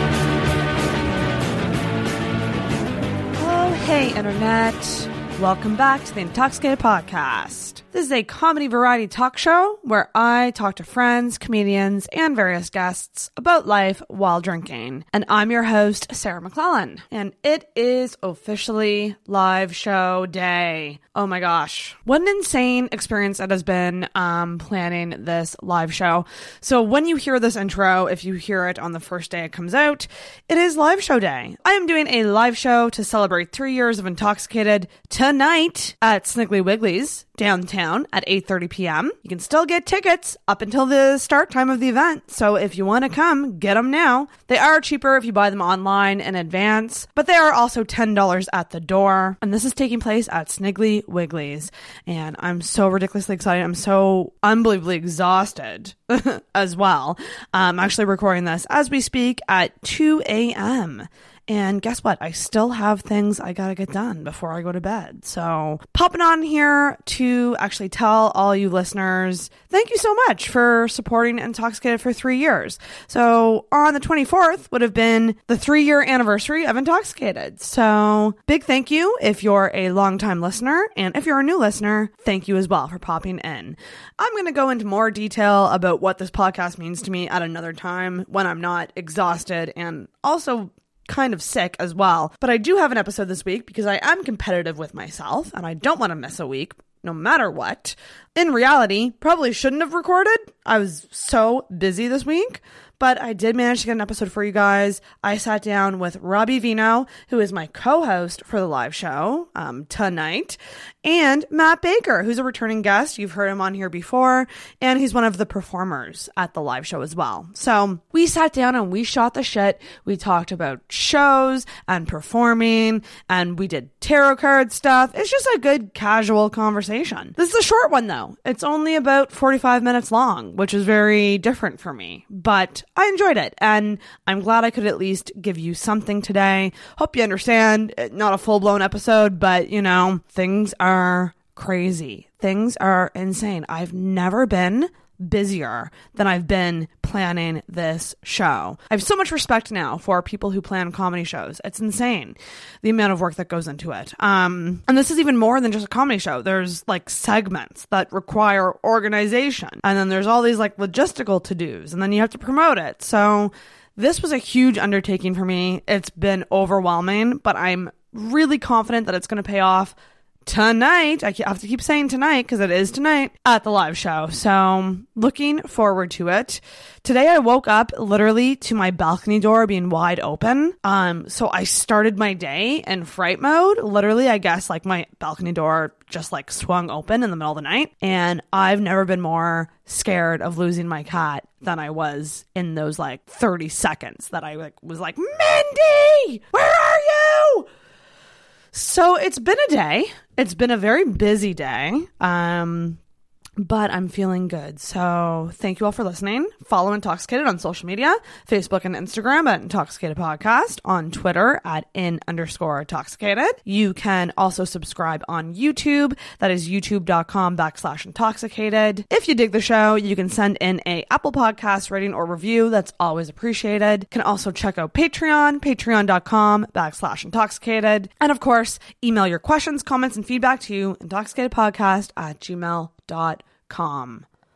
Oh, hey, Internet. Welcome back to the Intoxicated Podcast. This is a comedy variety talk show where I talk to friends, comedians, and various guests about life while drinking. And I'm your host, Sarah McClellan. And it is officially live show day. Oh my gosh. What an insane experience it has been um, planning this live show. So, when you hear this intro, if you hear it on the first day it comes out, it is live show day. I am doing a live show to celebrate three years of Intoxicated tonight at Snickly Wiggly's downtown at 8.30 p.m. You can still get tickets up until the start time of the event, so if you want to come, get them now. They are cheaper if you buy them online in advance, but they are also $10 at the door. And this is taking place at Sniggly Wiggly's, and I'm so ridiculously excited. I'm so unbelievably exhausted as well. I'm actually recording this as we speak at 2 a.m. And guess what? I still have things I gotta get done before I go to bed. So, popping on here to actually tell all you listeners, thank you so much for supporting Intoxicated for three years. So, on the 24th would have been the three year anniversary of Intoxicated. So, big thank you if you're a longtime listener. And if you're a new listener, thank you as well for popping in. I'm gonna go into more detail about what this podcast means to me at another time when I'm not exhausted and also kind of sick as well. But I do have an episode this week because I am competitive with myself and I don't want to miss a week no matter what. In reality, probably shouldn't have recorded. I was so busy this week, but I did manage to get an episode for you guys. I sat down with Robbie Vino, who is my co-host for the live show um, tonight, and Matt Baker, who's a returning guest. You've heard him on here before, and he's one of the performers at the live show as well. So we sat down and we shot the shit. We talked about shows and performing, and we did tarot card stuff. It's just a good casual conversation. This is a short one though. It's only about 45 minutes long, which is very different for me, but I enjoyed it and I'm glad I could at least give you something today. Hope you understand, eh, not a full-blown episode, but you know, things are crazy. Things are insane. I've never been busier than I've been planning this show. I have so much respect now for people who plan comedy shows. It's insane the amount of work that goes into it. Um, and this is even more than just a comedy show. There's like segments that require organization, and then there's all these like logistical to dos, and then you have to promote it. So this was a huge undertaking for me. It's been overwhelming, but I'm really confident that it's going to pay off tonight. I ke- I have to keep saying tonight because it is tonight at the live show. So um, looking forward to it. Today I woke up literally to my balcony door being wide open. Um, so I started my day in fright mode. Literally, I guess like my balcony door just like swung open in the middle of the night, and I've never been more scared of losing my cat than I was in those like 30 seconds that I like was like, Mindy, where are you? So it's been a day. It's been a very busy day. Um, but I'm feeling good. So thank you all for listening. Follow Intoxicated on social media, Facebook and Instagram at Intoxicated Podcast, on Twitter at in underscore intoxicated. You can also subscribe on YouTube. That is youtube.com backslash intoxicated. If you dig the show, you can send in a Apple Podcast rating or review. That's always appreciated. Can also check out Patreon, patreon.com backslash intoxicated. And of course, email your questions, comments, and feedback to intoxicatedpodcast at gmail.com com.